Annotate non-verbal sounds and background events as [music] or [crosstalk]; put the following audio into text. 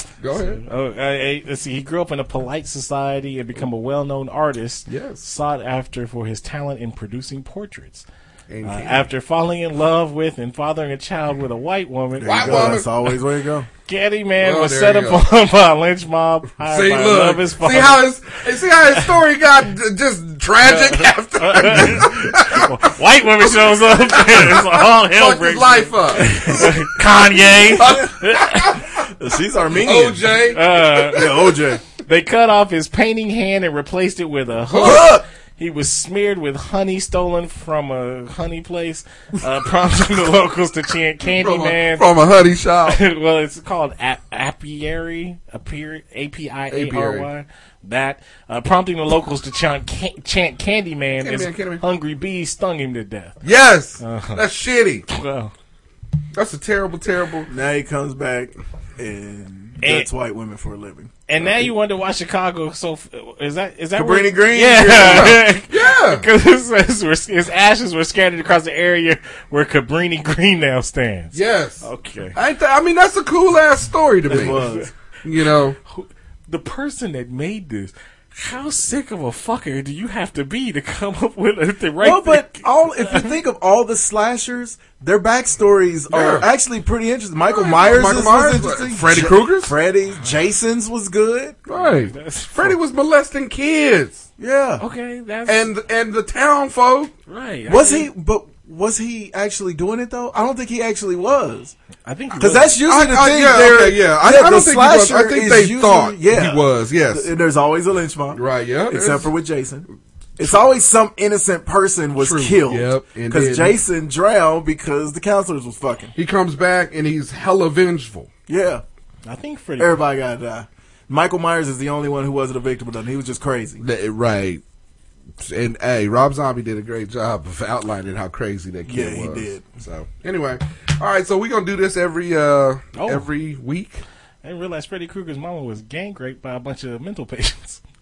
Go ahead. Oh, uh, eh, let's see. He grew up in a polite society and become a well-known artist, Yes. sought after for his talent in producing portraits. And Uh, Candyman. after falling in love with and fathering a child with a white woman, White Go, woman. that's always where you go. Getty Man Well, was Oh, there set you go. upon by a lynch mob hired See, by a look, lover's see father. how his, see how his story got d- just tragic after White [laughs] woman shows up. [laughs] it's all hell fucked his breaks life [laughs] up. [laughs] Kanye. She's [laughs] Armenian. OJ, Uh, Yeah, OJ. they cut off his painting hand and replaced it with a hook. He was smeared with honey stolen from a honey place, uh, [laughs] prompting the locals to chant from a, Candyman. from a honey [laughs] shop. well, it's called a- apiary, apiary, A P I A R Y. Apiary. That uh, prompting the locals to chant, can- chant Candyman as Candyman, Candyman. hungry bees stung him to death. Yes, that's shitty. Well, That's a terrible, terrible. Now he comes back and that's white women for a living. and now you wonder why Chicago so f- is that is that Cabrini [laughs] Green? Yeah, Yeah, because it says we're- his ashes were scattered across the area where Cabrini Green now stands. yes. Okay. I, ain't th- I mean, that's a cool ass story to me. was. You know, the person that made this, how sick of a fucker do you have to be to come up with it the right? Well, but thing? all if you think of all the slashers, their backstories are Yeah. actually pretty interesting. Michael Myers, Michael is- Myers, was interesting. Freddy Ja- Krueger's? Freddy, Jason's was good. right? Freddie was molesting kids, Yeah. okay, that's and and the town folk. right. Was I he? think- But was he actually doing it though? I don't think he actually was. I think he Because was. that's usually I- the I- thing. yeah, there- okay, yeah. I- I the don't think he was. I slasher think is they usually- thought he was, yes. Th- there's always a lynch mob. Right, yeah, Except there's- for with Jason. It's always some innocent person was True, killed. yep, and Because then- Jason drowned because the counselors was fucking. He comes back and he's hella vengeful. Yeah. I think Freddie. Everybody got to die. Michael Myers is the only one who wasn't a victim of nothing. He was just crazy. Th- Right. And hey, Rob Zombie did a great job of outlining how crazy that kid Yeah, he was. did. So anyway, all right. So we're gonna do this every uh Oh. every week. I didn't realize Freddy Krueger's mama was gang raped by a bunch of mental patients.